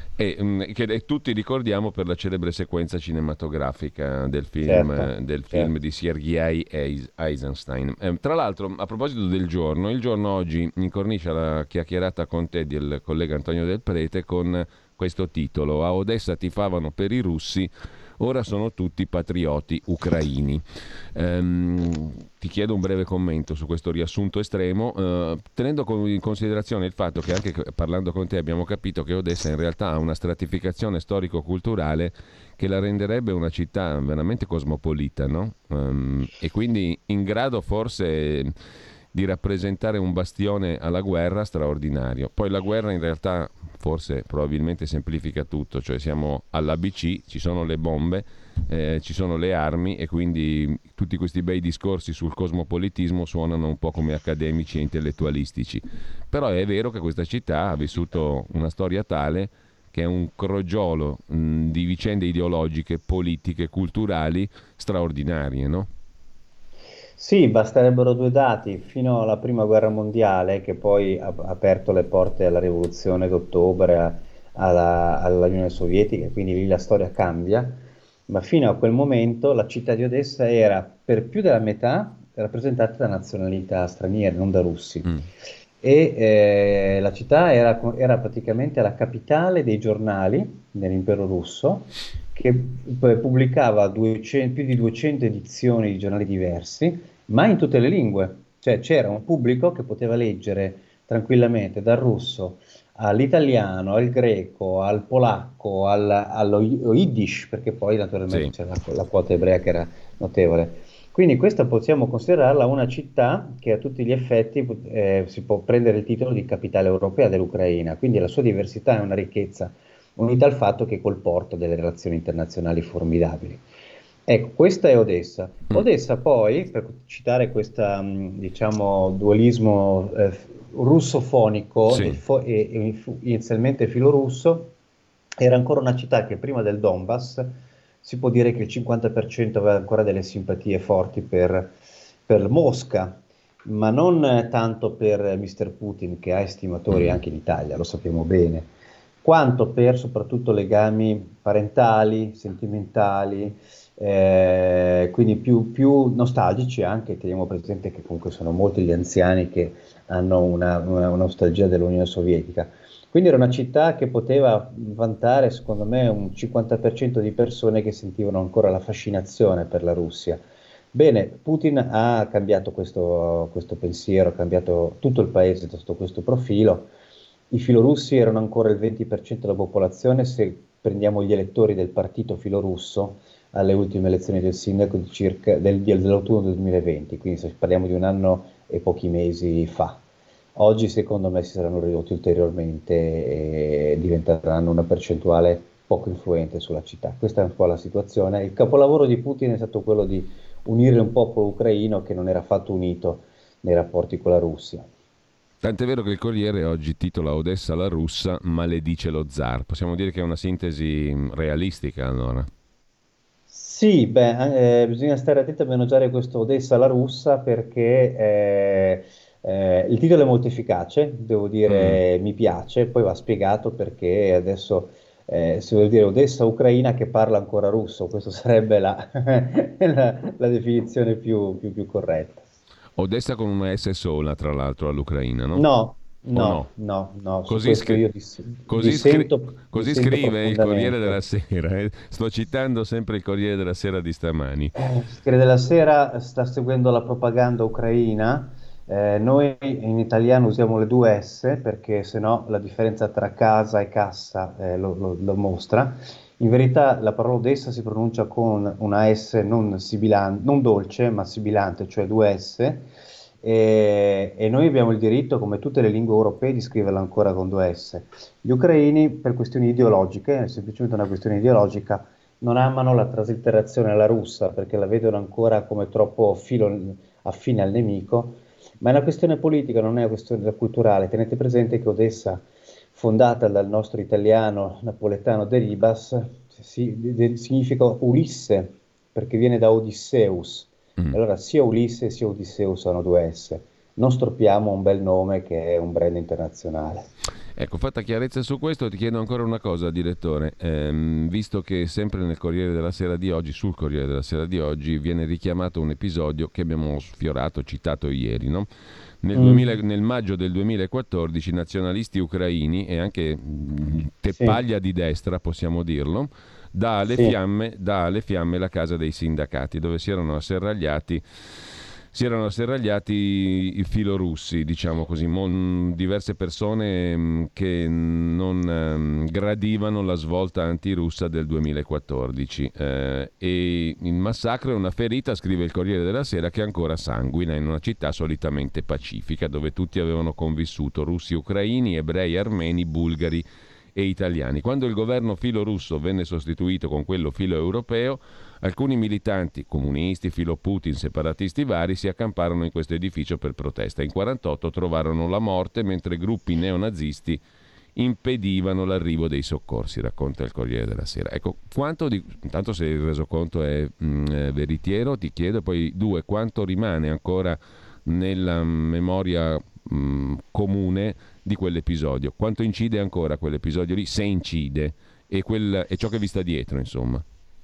E, mm, che tutti ricordiamo per la celebre sequenza cinematografica del film, certo, del film certo. di Sergei Eisenstein. Eh, tra l'altro, a proposito del giorno, il giorno oggi incornicia la chiacchierata con te del collega Antonio Del Prete con questo titolo: A Odessa tifavano per i russi ora sono tutti patrioti ucraini. Ehm, ti chiedo un breve commento su questo riassunto estremo, eh, tenendo in considerazione il fatto che anche parlando con te abbiamo capito che Odessa in realtà ha una stratificazione storico-culturale che la renderebbe una città veramente cosmopolita, no? um, e quindi in grado forse di rappresentare un bastione alla guerra straordinario. Poi la guerra in realtà forse probabilmente semplifica tutto, cioè siamo all'ABC, ci sono le bombe, eh, ci sono le armi e quindi tutti questi bei discorsi sul cosmopolitismo suonano un po' come accademici e intellettualistici. Però è vero che questa città ha vissuto una storia tale che è un crogiolo mh, di vicende ideologiche, politiche, culturali straordinarie, no? Sì, basterebbero due dati. Fino alla prima guerra mondiale, che poi ha aperto le porte alla rivoluzione d'ottobre, alla, all'Unione Sovietica, quindi lì la storia cambia, ma fino a quel momento la città di Odessa era per più della metà rappresentata da nazionalità straniere, non da russi. Mm. E eh, la città era, era praticamente la capitale dei giornali nell'impero russo che pubblicava 200, più di 200 edizioni di giornali diversi, ma in tutte le lingue. Cioè c'era un pubblico che poteva leggere tranquillamente dal russo all'italiano, al greco, al polacco, al, allo yiddish, perché poi naturalmente sì. c'era la, la quota ebrea che era notevole. Quindi questa possiamo considerarla una città che a tutti gli effetti eh, si può prendere il titolo di capitale europea dell'Ucraina, quindi la sua diversità è una ricchezza, unita al fatto che col porto delle relazioni internazionali formidabili. Ecco, questa è Odessa. Mm. Odessa poi, per citare questo mm, diciamo, dualismo eh, russofonico sì. fo- e, e inizialmente filorusso, era ancora una città che prima del Donbass si può dire che il 50% aveva ancora delle simpatie forti per, per Mosca, ma non tanto per Mr. Putin, che ha estimatori mm. anche in Italia, lo sappiamo bene, quanto per soprattutto legami parentali, sentimentali, eh, quindi più, più, nostalgici anche, teniamo presente che comunque sono molti gli anziani che hanno una, una, una nostalgia dell'Unione Sovietica. Quindi era una città che poteva vantare, secondo me, un 50% di persone che sentivano ancora la fascinazione per la Russia. Bene, Putin ha cambiato questo, questo pensiero, ha cambiato tutto il paese sotto questo profilo. I filorussi erano ancora il 20% della popolazione, se prendiamo gli elettori del partito filorusso alle ultime elezioni del sindaco circa, del, dell'autunno del 2020, quindi parliamo di un anno e pochi mesi fa. Oggi secondo me si saranno ridotti ulteriormente e diventeranno una percentuale poco influente sulla città. Questa è un po' la situazione. Il capolavoro di Putin è stato quello di unire un popolo ucraino che non era affatto unito nei rapporti con la Russia. Tant'è vero che il Corriere oggi titola Odessa la russa, maledice lo zar. Possiamo dire che è una sintesi realistica allora? Sì, beh, eh, bisogna stare attenti a maneggiare questo Odessa la russa perché eh, eh, il titolo è molto efficace, devo dire, mm. mi piace, poi va spiegato perché adesso eh, si vuol dire Odessa Ucraina che parla ancora russo, questa sarebbe la, la, la definizione più, più, più, corretta. Odessa con una S sola, tra l'altro, all'Ucraina, no? No, No, no, no, Così, scri- dis- così, scri- così scrive il Corriere della Sera. Eh? Sto citando sempre il Corriere della Sera di stamani. Eh, il Corriere della Sera sta seguendo la propaganda ucraina eh, noi in italiano usiamo le due S perché se no la differenza tra casa e cassa eh, lo, lo, lo, mostra. In verità la parola Odessa si pronuncia con una S non, sibilan- non dolce ma sibilante, cioè due S, e, e, noi abbiamo il diritto, come tutte le lingue europee, di scriverla ancora con due S. Gli ucraini, per questioni ideologiche, è semplicemente una questione ideologica, non amano la traslitterazione alla russa perché la vedono ancora come troppo filo affine al nemico ma è una questione politica, non è una questione culturale. Tenete presente che Odessa, fondata dal nostro italiano napoletano De Ribas, si, de, significa Ulisse, perché viene da Odysseus. Mm. Allora sia Ulisse sia Odysseus hanno due S. Non stroppiamo un bel nome che è un brand internazionale. Ecco, fatta chiarezza su questo, ti chiedo ancora una cosa, direttore. Ehm, visto che sempre nel Corriere della Sera di oggi, sul Corriere della Sera di oggi, viene richiamato un episodio che abbiamo sfiorato, citato ieri, no? Nel, 2000, mm. nel, maggio del 2014 nazionalisti ucraini e anche teppaglia sì. di destra, possiamo dirlo, dà alle, sì. fiamme, dà alle fiamme la casa dei sindacati dove si erano asserragliati si erano serragliati i filorussi, diciamo così, mon, diverse persone mm, che non um, gradivano la svolta antirussa del 2014 eh, e il massacro è una ferita, scrive il Corriere della Sera, che ancora sanguina in una città solitamente pacifica dove tutti avevano convissuto, russi, ucraini, ebrei, armeni, bulgari e italiani. Quando il governo filorusso venne sostituito con quello filo europeo, Alcuni militanti, comunisti, filo Putin, separatisti vari, si accamparono in questo edificio per protesta. In 1948 trovarono la morte mentre gruppi neonazisti impedivano l'arrivo dei soccorsi, racconta il Corriere della Sera. Ecco, quanto di, intanto se il resoconto è mh, mm, veritiero, ti chiedo, poi due, quanto rimane ancora nella memoria mh, mm, comune di quell'episodio? Quanto incide ancora quell'episodio lì, se incide, e, quel, e ciò che vi sta dietro, insomma?